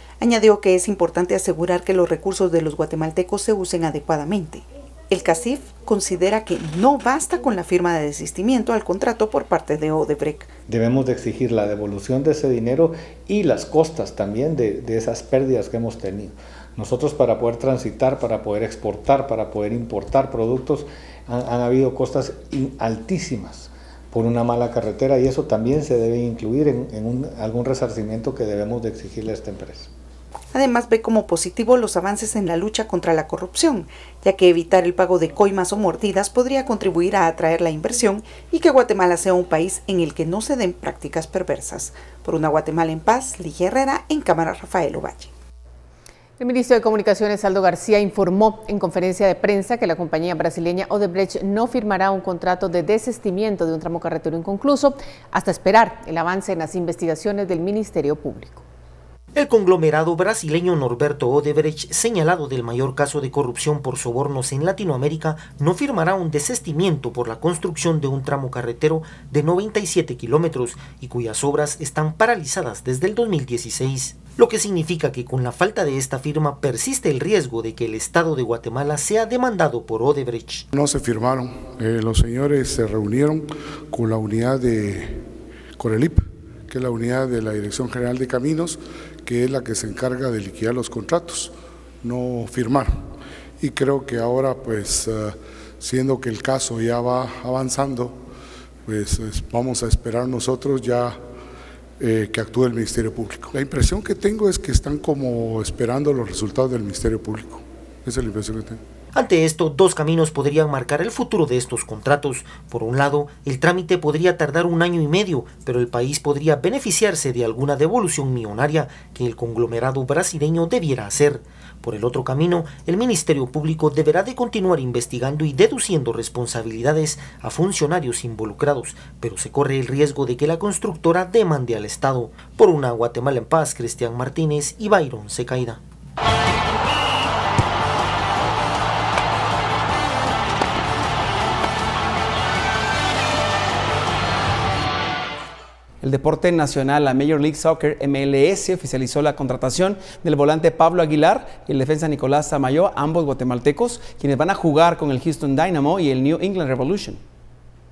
Añadió que es importante asegurar que los recursos de los guatemaltecos se usen adecuadamente. El CACIF considera que no basta con la firma de desistimiento al contrato por parte de Odebrecht. Debemos de exigir la devolución de ese dinero y las costas también de, de esas pérdidas que hemos tenido. Nosotros para poder transitar, para poder exportar, para poder importar productos, han, habido costas altísimas por una mala carretera y eso también se debe incluir en, algún resarcimiento que debemos de exigirle a esta empresa. Además ve como positivo los avances en la lucha contra la corrupción, ya que evitar el pago de coimas o mordidas podría contribuir a atraer la inversión y que Guatemala sea un país en el que no se den prácticas perversas. Por una Guatemala en paz, Ligia Herrera, en Cámara Rafael Ovalle. El ministro de Comunicaciones, Aldo García, informó en conferencia de prensa que la compañía brasileña Odebrecht no firmará un contrato de desestimiento de un tramo carretero inconcluso hasta esperar el avance en las investigaciones del Ministerio Público. El conglomerado brasileño Norberto Odebrecht, señalado del mayor caso de corrupción por sobornos en Latinoamérica, no firmará un desestimiento por la construcción de un tramo carretero de 97 kilómetros y cuyas obras están paralizadas desde el 2016 lo que significa que con la falta de esta firma persiste el riesgo de que el Estado de Guatemala sea demandado por Odebrecht. No se firmaron, eh, los señores se reunieron con la unidad de Corelip, que es la unidad de la Dirección General de Caminos, que es la que se encarga de liquidar los contratos, no firmar. Y creo que ahora, pues, eh, siendo que el caso ya va avanzando, pues vamos a esperar nosotros ya eh, que actúe el Ministerio Público. La impresión que tengo es que están como esperando los resultados del Ministerio Público. Esa es la impresión que tengo. Ante esto, dos caminos podrían marcar el futuro de estos contratos. Por un lado, el trámite podría tardar un año y medio, pero el país podría beneficiarse de alguna devolución millonaria que el conglomerado brasileño debiera hacer. Por el otro camino, el Ministerio Público deberá de continuar investigando y deduciendo responsabilidades a funcionarios involucrados, pero se corre el riesgo de que la constructora demande al Estado. Por una Guatemala en paz, Cristian Martínez y Byron Secaida. El deporte nacional, la Major League Soccer MLS, oficializó la contratación del volante Pablo Aguilar y el defensa Nicolás Samayoa, ambos guatemaltecos, quienes van a jugar con el Houston Dynamo y el New England Revolution.